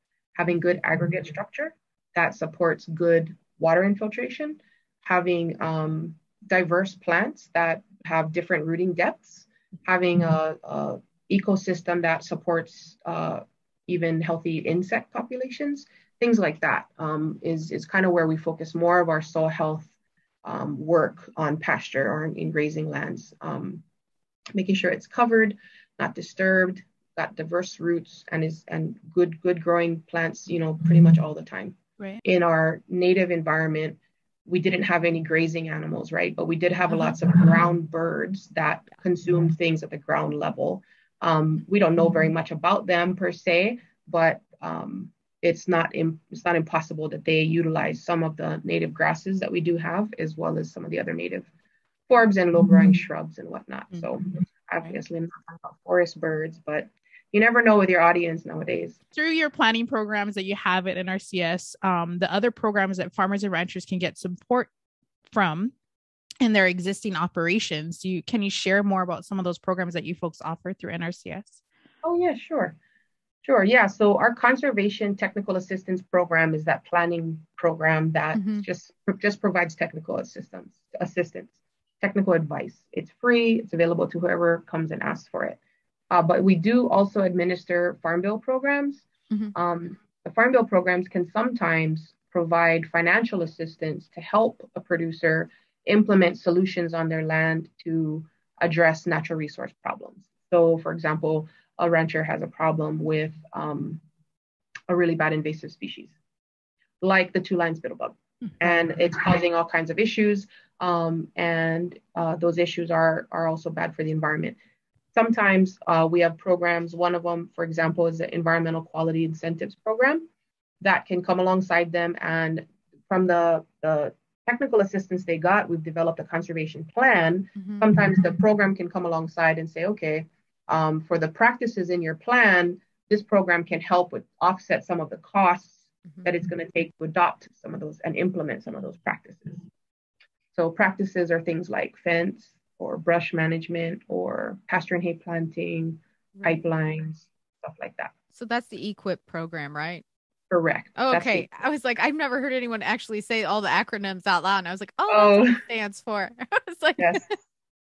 having good aggregate structure that supports good water infiltration, having um, diverse plants that have different rooting depths, having a, a ecosystem that supports uh, even healthy insect populations, things like that um, is is kind of where we focus more of our soil health um, work on pasture or in grazing lands, um, making sure it's covered, not disturbed, got diverse roots, and is and good good growing plants, you know, pretty much all the time. Right. In our native environment, we didn't have any grazing animals, right? But we did have uh-huh. lots of ground birds that consumed things at the ground level. Um, we don't know very much about them per se, but um, it's not Im- it's not impossible that they utilize some of the native grasses that we do have, as well as some of the other native forbs and low-growing mm-hmm. shrubs and whatnot. Mm-hmm. So obviously, not talking about forest birds, but you never know with your audience nowadays. Through your planning programs that you have at NRCS, um, the other programs that farmers and ranchers can get support from in their existing operations, you can you share more about some of those programs that you folks offer through NRCS? Oh yeah, sure. Sure. Yeah. So our conservation technical assistance program is that planning program that mm-hmm. just just provides technical assistance, assistance, technical advice. It's free. It's available to whoever comes and asks for it. Uh, but we do also administer farm bill programs. Mm-hmm. Um, the farm bill programs can sometimes provide financial assistance to help a producer implement solutions on their land to address natural resource problems. So, for example, a rancher has a problem with um, a really bad invasive species, like the two-line spittlebug, mm-hmm. and it's causing all kinds of issues. Um, and uh, those issues are are also bad for the environment. Sometimes uh, we have programs. One of them, for example, is the Environmental Quality Incentives Program that can come alongside them. And from the, the technical assistance they got, we've developed a conservation plan. Mm-hmm. Sometimes the program can come alongside and say, okay, um, for the practices in your plan, this program can help with offset some of the costs mm-hmm. that it's going to take to adopt some of those and implement some of those practices. So practices are things like fence or brush management or pasture and hay planting, right. pipelines, stuff like that. So that's the EQIP program, right? Correct. Oh, okay. I was like, I've never heard anyone actually say all the acronyms out loud. And I was like, oh, oh. what it stands for. I was like, yes.